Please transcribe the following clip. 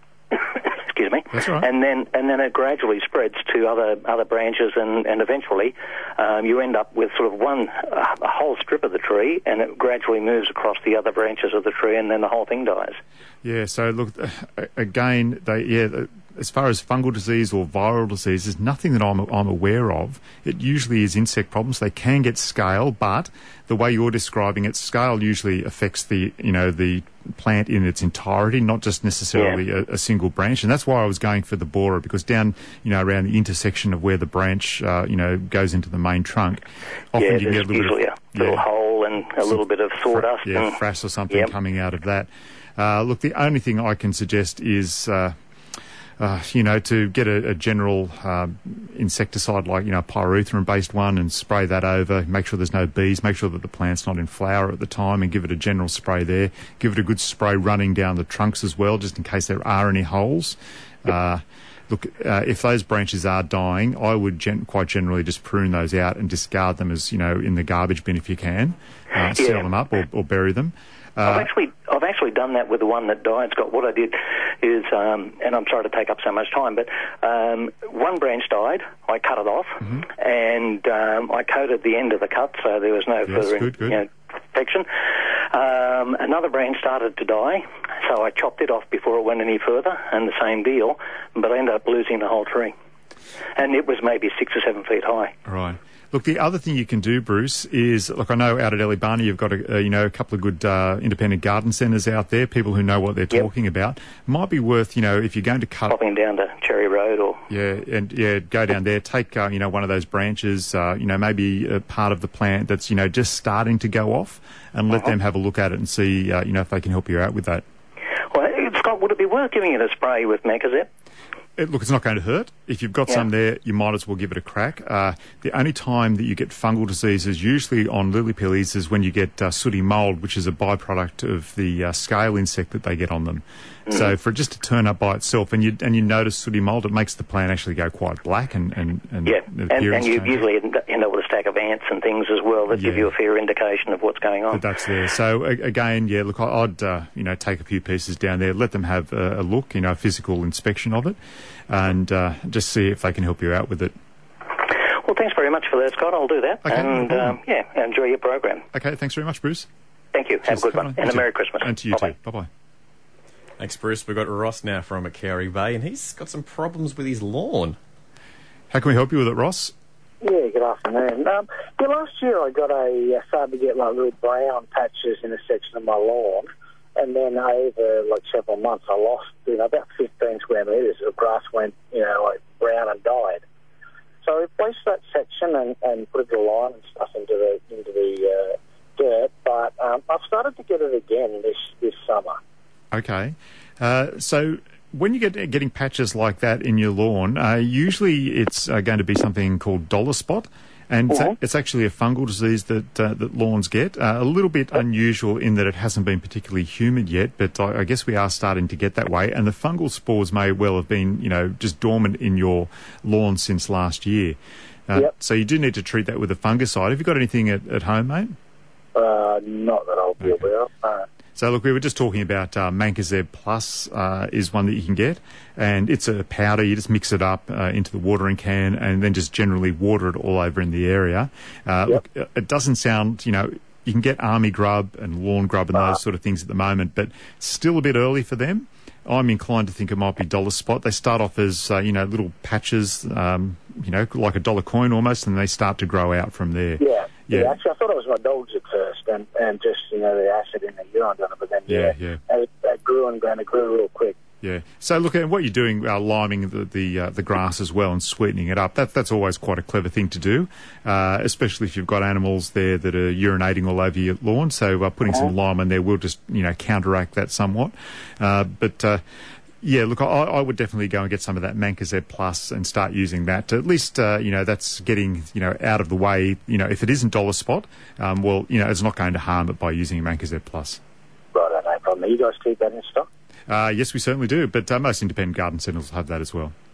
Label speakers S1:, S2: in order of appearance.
S1: Excuse me.
S2: That's all right.
S1: And then and then it gradually spreads to other other branches, and and eventually um, you end up with sort of one uh, a whole strip of the tree, and it gradually moves across the other branches of the tree, and then the whole thing dies.
S2: Yeah. So look, a- again, they yeah. the- As far as fungal disease or viral disease, there's nothing that I'm I'm aware of. It usually is insect problems. They can get scale, but the way you're describing it, scale usually affects the you know the plant in its entirety, not just necessarily a, a single branch. And that's why I was going for the borer because down you know around the intersection of where the branch uh, you know goes into the main trunk, often
S1: yeah,
S2: you can get a
S1: there's
S2: little
S1: usually
S2: bit of,
S1: a little
S2: yeah
S1: hole and a little bit of
S2: fra-
S1: sawdust.
S2: yeah,
S1: and,
S2: frass or something
S1: Yep.
S2: coming out of that. Uh, look, the only thing I can suggest is. Uh, uh, you know, to get a, a general um, insecticide like, you know, pyrethrin based one and spray that over, make sure there's no bees, make sure that the plant's not in flower at the time and give it a general spray there. Give it a good spray running down the trunks as well, just in case there are any holes. Uh, look, uh, if those branches are dying, I would gen- quite generally just prune those out and discard them as, you know, in the garbage bin if you can. Uh, seal
S1: Yeah.
S2: them up or, or bury them. Uh-huh.
S1: I've actually I've actually done that with the one that died, Scott. What I did is, um, and I'm sorry to take up so much time, but um, one branch died. I cut it off,
S2: Mm-hmm.
S1: and um, I coated the end of the cut, so there was no further in-
S2: good, good.
S1: You know, infection. Um, another branch started to die, so I chopped it off before it went any further, and the same deal. But I ended up losing the whole tree, and it was maybe six or seven feet high.
S2: Right. Look, the other thing you can do, Bruce, is look. I know out at Ellibani, you've got a, uh, you know a couple of good uh, independent garden centres out there. People who know what they're
S1: Yep.
S2: talking about might be worth you know if you're going to cut
S1: Popping down to Cherry Road or
S2: yeah, and yeah, go down there, take uh, you know one of those branches, uh, you know maybe a part of the plant that's you know just starting to go off, and let them have a look at it and see uh, you know if they can help you out with that.
S1: well, Scott, would it be worth giving it a spray with Mecazep?
S2: It, look, it's not going to hurt. If you've got
S1: Yeah.
S2: some there, you might as well give it a crack. Uh, the only time that you get fungal diseases, usually on lily pillies, is when you get uh, sooty mould, which is a byproduct of the uh, scale insect that they get on them.
S1: Mm.
S2: So for it just to turn up by itself, and you and you notice sooty mould, it makes the plant actually go quite black and and, and
S1: Yeah,
S2: the
S1: and, and
S2: appearance
S1: you
S2: changes.
S1: usually end end up with a stack of ants and things as well that give
S2: Yeah.
S1: you a fair indication of what's going on.
S2: But uh, that's there. So a- again, yeah. Look, I- I'd uh, you know take a few pieces down there, let them have a, a look, you know, a physical inspection of it, and uh, just see if they can help you out with it.
S1: Well, thanks very much for that, Scott. I'll do that.
S2: Okay, no
S1: and
S2: problem.
S1: um, yeah, enjoy your program.
S2: Okay, thanks very much, Bruce.
S1: Thank you. Have
S2: Cheers.
S1: a good one.
S2: You
S1: And a
S2: too.
S1: Merry Christmas.
S2: And to you
S1: Bye-bye.
S2: too. Bye bye.
S3: Thanks, Bruce. We've got Ross now from Macquarie Bay, and he's got some problems with his lawn.
S2: How can we help you with it, Ross?
S4: Yeah, good afternoon. Um, yeah, last year I got a I started to get like little brown patches in a section of my lawn, and then over like several months I lost you know about 15 square meters of grass went you know like brown and died. So I replaced that section and, and put a bit of lime and stuff into the into the uh, dirt, but um, I've started to get it again this this summer.
S2: Okay. Uh, so when you get getting patches like that in your lawn, uh, usually it's uh, going to be something called dollar spot. And it's, a-
S4: Mhm.
S1: Mm-hmm.
S2: it's actually a fungal disease that uh, that lawns get. Uh, a little bit unusual in that it hasn't been particularly humid yet, but I, I guess we are starting to get that way. And the fungal spores may well have been, you know, just dormant in your lawn since last year. Uh,
S4: Yep.
S2: So you do need to treat that with a fungicide. Have you got anything at, at home, mate?
S4: Uh, not that I'll be aware of. No.
S2: So, look, we were just talking about uh, Mancozeb Plus uh, is one that you can get, and it's a powder. You just mix it up uh, into the watering can, and then just generally water it all over in the area. Uh, Look, it- it doesn't sound, you know. You can get army grub and lawn grub and
S4: Ah.
S2: those sort of things at the moment, but still a bit early for them. I'm inclined to think it might be dollar spot. They start off as uh, you know little patches, um, you know, like a dollar coin almost, and they start to grow out from there.
S4: Yeah.
S2: Yeah.
S4: yeah. Actually, I thought it was my dogs at first, and, and just you know the acid in the urine done it, but then
S2: Yeah,
S4: yeah,
S2: yeah.
S4: That, that grew and grew and it grew real quick.
S2: Yeah. So look at what you're doing, uh, liming the the, uh, the grass as well and sweetening it up. That, that's always quite a clever thing to do, uh, especially if you've got animals there that are urinating all over your lawn. So uh, putting some lime in there will just you know counteract that somewhat. Uh, but uh, yeah, look, I, I would definitely go and get some of that Mancozeb Plus and start using that. At least, uh, you know, that's getting, you know, out of the way. You know, if it isn't dollar spot, um, well, you know, it's not going to harm it by using Mancozeb Plus.
S4: Right, I no problem. You guys keep that in stock?
S2: Uh, yes, we certainly do, but uh, most independent garden centres will have that as well.